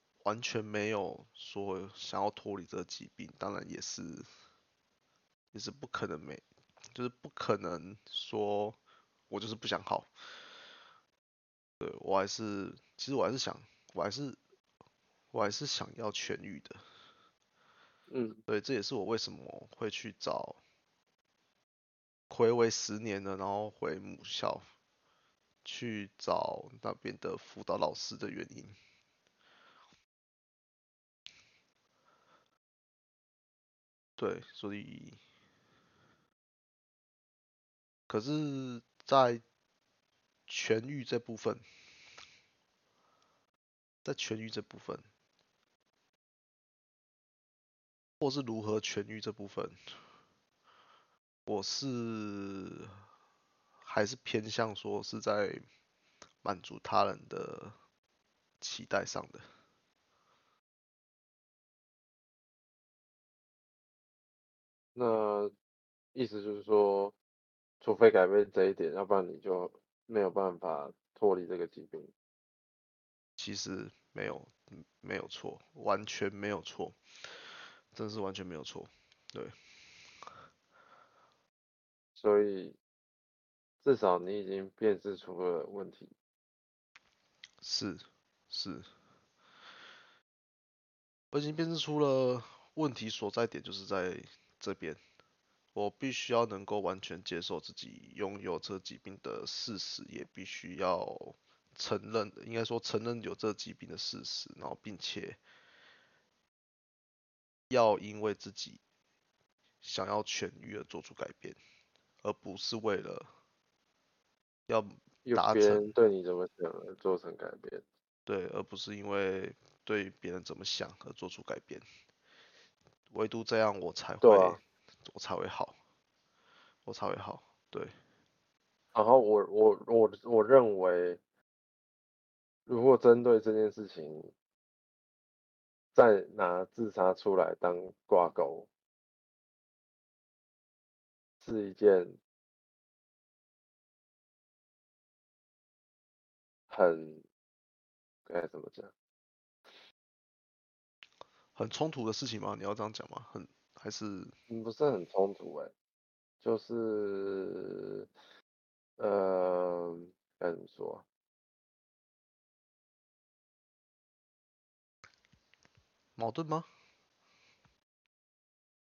完全没有说想要脱离这疾病，当然也是也是不可能没，就是不可能说我就是不想好。对我还是，其实我还是想，我还是我还是想要痊愈的。嗯，对，这也是我为什么会去找回违十年了，然后回母校去找那边的辅导老师的原因。对，所以，可是，在痊愈这部分，在痊愈这部分，或是如何痊愈这部分，我是还是偏向说是在满足他人的期待上的。那意思就是说，除非改变这一点，要不然你就没有办法脱离这个疾病。其实没有，嗯没有错，完全没有错，真是完全没有错。对，所以至少你已经辨识出了问题。是是，我已经辨识出了问题所在点，就是在这边。我必须要能够完全接受自己拥有这疾病的事实，也必须要承认，应该说承认有这疾病的事实，然后并且要因为自己想要痊愈而做出改变，而不是为了要有达成对你怎么想而做成改变。对，而不是因为对别人怎么想而做出改变。唯独这样，我才会，我才会好，我才会好。对，然后我我我我认为，如果针对这件事情，再拿自杀出来当挂钩，是一件很该怎么讲？很冲突的事情吗？你要这样讲吗？很还是嗯不是很冲突哎、就是呃该怎么说矛盾吗？